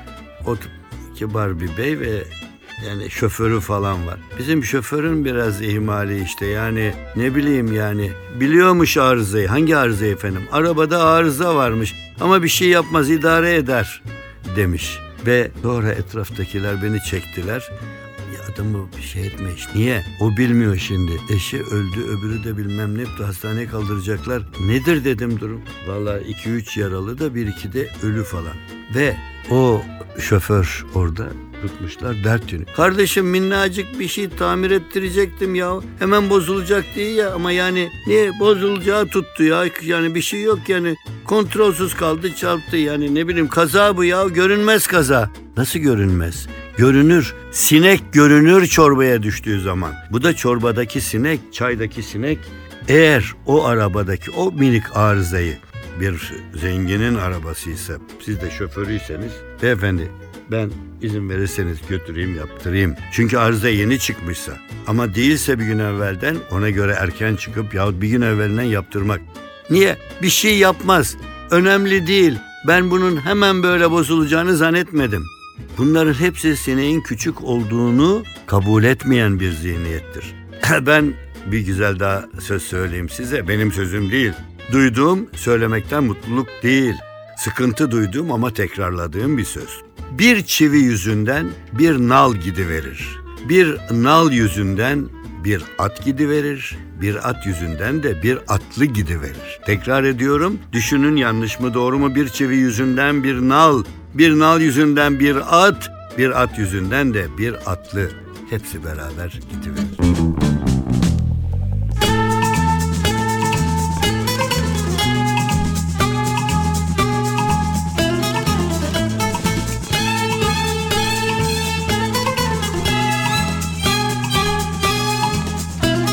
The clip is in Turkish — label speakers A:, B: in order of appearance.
A: O kibar bir bey ve yani şoförü falan var. Bizim şoförün biraz ihmali işte yani ne bileyim yani biliyormuş arızayı. Hangi arızayı efendim? Arabada arıza varmış ama bir şey yapmaz idare eder demiş. Ve sonra etraftakiler beni çektiler. Adamı bir şey etmiş. Niye? O bilmiyor şimdi. Eşi öldü, öbürü de bilmem ne yaptı. Hastaneye kaldıracaklar. Nedir dedim durum. Vallahi 2-3 yaralı da bir iki de ölü falan. Ve o şoför orada tutmuşlar dert yönü. Kardeşim minnacık bir şey tamir ettirecektim ya. Hemen bozulacak diye ya ama yani niye bozulacağı tuttu ya. Yani bir şey yok yani. Kontrolsüz kaldı çarptı yani ne bileyim kaza bu ya görünmez kaza. Nasıl görünmez? Görünür. Sinek görünür çorbaya düştüğü zaman. Bu da çorbadaki sinek, çaydaki sinek. Eğer o arabadaki o minik arızayı bir zenginin arabasıysa, siz de şoförüyseniz, beyefendi ben izin verirseniz götüreyim yaptırayım. Çünkü arıza yeni çıkmışsa ama değilse bir gün evvelden ona göre erken çıkıp yahut bir gün evvelinden yaptırmak. Niye? Bir şey yapmaz. Önemli değil. Ben bunun hemen böyle bozulacağını zannetmedim. Bunların hepsi sineğin küçük olduğunu kabul etmeyen bir zihniyettir. ben bir güzel daha söz söyleyeyim size. Benim sözüm değil. Duyduğum söylemekten mutluluk değil. Sıkıntı duyduğum ama tekrarladığım bir söz. Bir çivi yüzünden bir nal gidiverir. Bir nal yüzünden bir at gidiverir. Bir at yüzünden de bir atlı gidiverir. Tekrar ediyorum. Düşünün yanlış mı doğru mu? Bir çivi yüzünden bir nal, bir nal yüzünden bir at, bir at yüzünden de bir atlı. Hepsi beraber gidiverir.